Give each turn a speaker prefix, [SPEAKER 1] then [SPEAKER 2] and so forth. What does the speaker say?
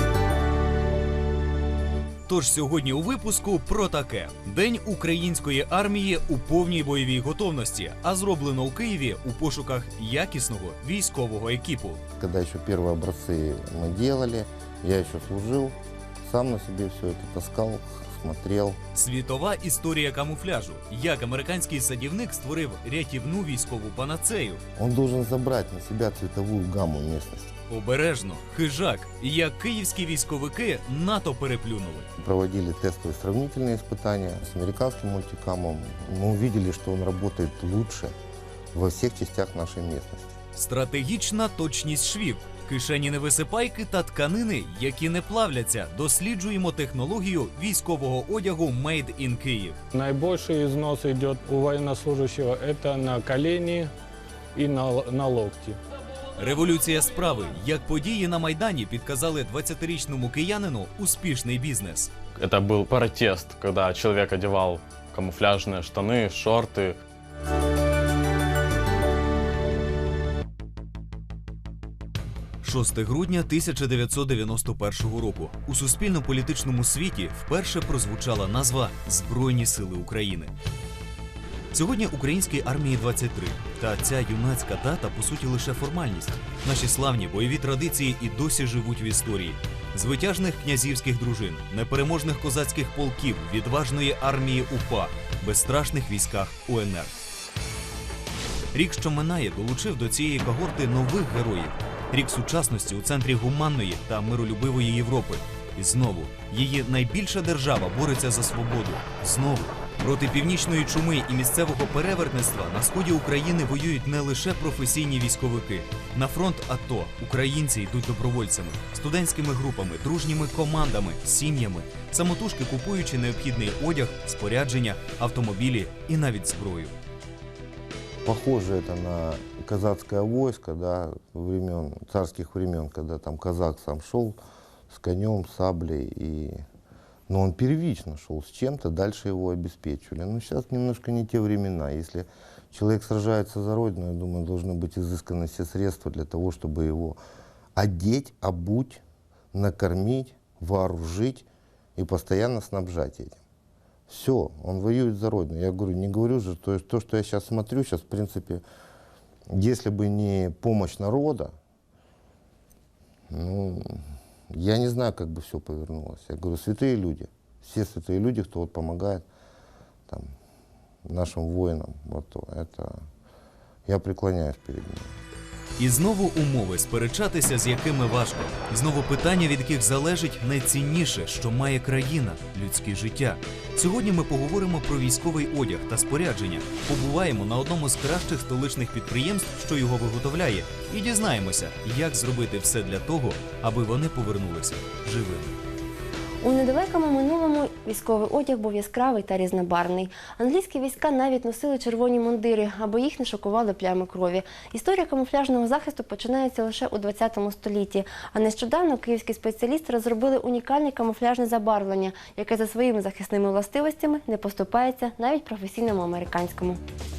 [SPEAKER 1] Тож сьогодні у випуску про таке: День української армії у повній бойовій готовності, а зроблено у Києві у пошуках якісного військового екіпу.
[SPEAKER 2] Коли ще перші образці ми робили, я ще служив сам на собі все это таскал, смотрел.
[SPEAKER 1] Світова історія камуфляжу. Як американський садівник створив рятівну військову панацею.
[SPEAKER 2] Он должен забрати на себя цвітову гаму местности.
[SPEAKER 1] Обережно, хижак, як київські військовики НАТО переплюнули.
[SPEAKER 2] Проводили тестові сравнительные испытания с американским мультикамом. Мы увидели, що він работает лучше в усіх частях нашої местности.
[SPEAKER 1] Стратегічна точність швів Кишені невисипайки та тканини, які не плавляться, досліджуємо технологію військового одягу Made in Kyiv.
[SPEAKER 3] Найбільший износ йде у военнослужащего – це на коліні і на, на локті.
[SPEAKER 1] Революція справи як події на майдані підказали 20-річному киянину успішний бізнес.
[SPEAKER 4] Це був протест, коли чоловік одягав камуфляжні штани, шорти.
[SPEAKER 1] 6 грудня 1991 року у суспільно-політичному світі вперше прозвучала назва Збройні Сили України. Сьогодні українській армії 23. Та ця юнацька дата по суті лише формальність. Наші славні бойові традиції і досі живуть в історії. З витяжних князівських дружин, непереможних козацьких полків, відважної армії УПА, безстрашних військах УНР. Рік, що минає, долучив до цієї когорти нових героїв. Рік сучасності у центрі гуманної та миролюбивої Європи. І знову її найбільша держава бореться за свободу. Знову проти північної чуми і місцевого перевертництва на сході України воюють не лише професійні військовики. На фронт АТО українці йдуть добровольцями, студентськими групами, дружніми командами, сім'ями, самотужки купуючи необхідний одяг, спорядження, автомобілі і навіть зброю.
[SPEAKER 2] Похоже это на казацкое войско, да, времен, царских времен, когда там казак сам шел с конем, саблей, и... но он первично шел с чем-то, дальше его обеспечивали. Но сейчас немножко не те времена. Если человек сражается за Родину, я думаю, должны быть изысканы все средства для того, чтобы его одеть, обуть, накормить, вооружить и постоянно снабжать этим. Все, он воюет за Родину. Я говорю, не говорю же, то, есть то, что я сейчас смотрю, сейчас, в принципе, если бы не помощь народа, ну, я не знаю, как бы все повернулось. Я говорю, святые люди, все святые люди, кто вот помогает там, нашим воинам, вот то, это я преклоняюсь перед ними.
[SPEAKER 1] І знову умови сперечатися, з якими важко. Знову питання, від яких залежить найцінніше, що має країна людське життя. Сьогодні ми поговоримо про військовий одяг та спорядження. Побуваємо на одному з кращих столичних підприємств, що його виготовляє, і дізнаємося, як зробити все для того, аби вони повернулися живими.
[SPEAKER 5] У недалекому минулому військовий одяг був яскравий та різнобарвний. Англійські війська навіть носили червоні мундири, аби їх не шокували плями крові. Історія камуфляжного захисту починається лише у 20 столітті. А нещодавно київські спеціалісти розробили унікальне камуфляжне забарвлення, яке за своїми захисними властивостями не поступається навіть професійному американському.